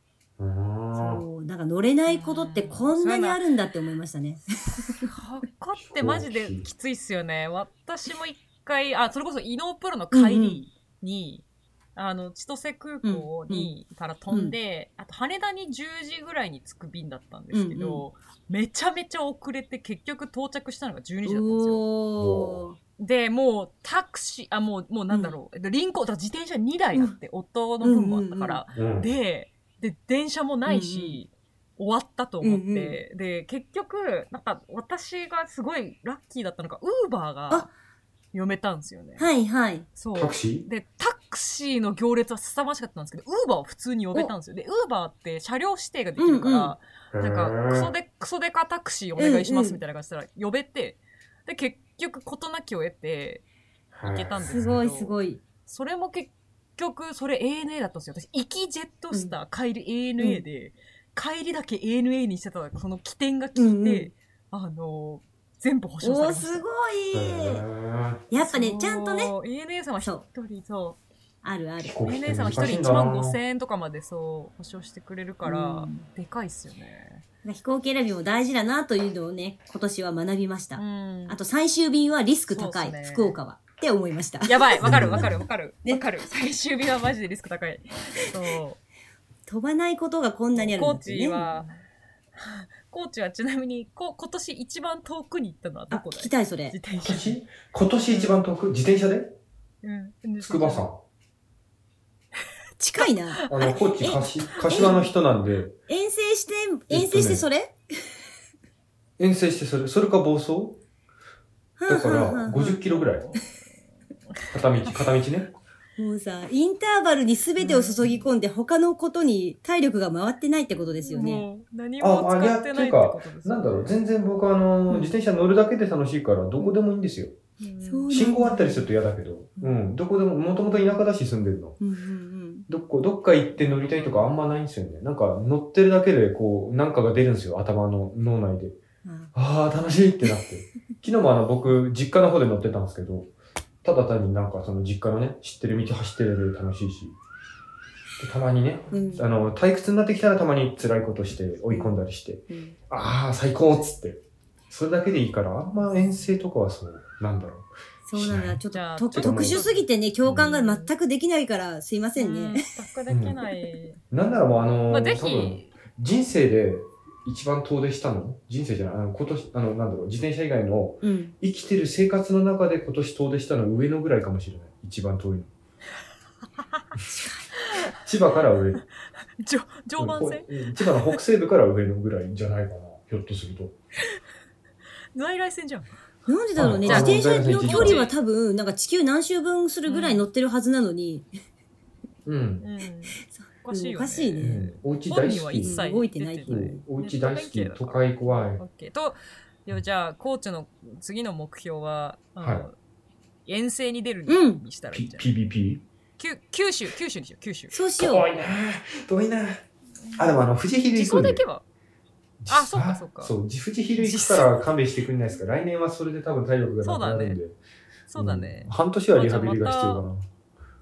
うーん。そうなんか乗れないことってこんなにあるんだって思いましたね。箱ってマジできついっすよね。私も一回、あ、それこそ伊能プロの帰りに、あの、千歳空港に、から飛んで、あと羽田に10時ぐらいに着く便だったんですけど、めちゃめちゃ遅れて結局到着したのが12時だったんですよ。おー。で、もうタクシー、あ、もう、もうなんだろう、で輪行、だから自転車2台あって、夫の分もあったから、うん、で、で、電車もないし、終わったと思って、で、結局、なんか私がすごいラッキーだったのが、ウーバーあが読めたんですよね。はいはい。そタうク。シで、タクシーの行列は凄まじかったんですけど、ウーバーを普通に呼べたんですよ。で、ウーバーって車両指定ができるから、ーなんか、クソで。で、クソデカタクシーお願いしまうんうすんみたいな感じでしたら、呼べて、で、結局事なきを得て、行けたんですすごいすごい。それも結局、それ ANA だったんですよ。私、行きジェットスター、帰り ANA で、帰りだけ ANA にしてたら、その起点が効いて、うんうんあの全部保お証されーました。すごい。へーやっぱねそ、うちゃんとね、。 ANA さんは一人、そあるある飛。う。行機って ANA さんは一難しい人ん1だな万5千円とかまでそう、保証してくれるから、うんでかいっすよね。飛行機選びも大事だなというのをね、今年は学びましうた。ん。あと最終便はリスク高そうっい、すね福岡は。って思いました。やばい、 わかるわかるわかる。ねわかる。最終日はマジでリスク高い。そう。飛ばないことがこんなにあるコんーですチよね。は、 コーチはちなみに、こ今年一番遠くに行ったのはあ、どこ聞だいきたいそれ自。転今車。年今年一番遠く自転車でうん。筑波山。近いな。あの、高知えかし柏の人なんで、遠征して、遠征してそれ、遠征してそれ、それか暴走だかはあはあはら、あ50キロぐらい。片道、片道ね。もうさ、インターバルに全てを注ぎ込んで、他のことに体力が回ってないってことですよね。もう何も使ってないってことですなんだろう、ね全然僕あうの、ん自転車乗るだけで楽しいから、どこでもいいんですよ。そうなんだ信号あったりすると嫌だけど、うん、どこでも、もともと田舎だし住んでるの。うんうんうん。どっこ、どっか行って乗りたいとかあんまないんですよね。なんか乗ってるだけで、こう、なんかが出るんですよ、頭の、脳内で。うんああ、楽しいってなって。昨日もあの、僕、実家の方で乗ってたんですけど、ただ単になんかその実家のね、知ってる道走ってるで楽しいし。でたまにね、うんあの、退屈になってきたらたまに辛いことして追い込んだりして、うんああ、最高っつって。それだけでいいから、あんま遠征とかはそう、なんだろう。そうなんだ。ちょっじゃあととちょっと特殊すぎてね、共感が全くできないから、すいませんうんね。全くできない。なんならもうあのーまあぜ多分ひ、人生で一番遠出したの人生じゃない、あの、今年、あの、なんだろう、自転車以外のうん。生きてる生活の中で今年遠出したの上野ぐらいかもしれない。一番遠いの。千葉から上。じょ常磐線うん千葉の北西部から上野ぐらいじゃないかな。ひょっとすると。在来線じゃん。なんでだろうね。あ自転車じゃあの距離は多分、なんか地球何周分するぐらい乗ってるはずなのに、うん。うん。おかしいよ、ね。おかしいねうんお家本大人好はき一。切動いてないってういんお家大好ネッき。ト連携だ都から会怖い。 OK とではじゃあコーチの次の目標はあの、はい遠征に出るうにんにしたらいいん P- じゃない、 PVP? きゅ九州九州にしよう九州そうしよ遠う。いな遠いなあ、でもあの、富士ヒル自行走くんでで行けばあそうかそうかそう、自富士ヒル行くから勘弁してくれないですか。来年はそれで多分体力がなくなるんで。そうだねん、半年はリハビリが必要かな。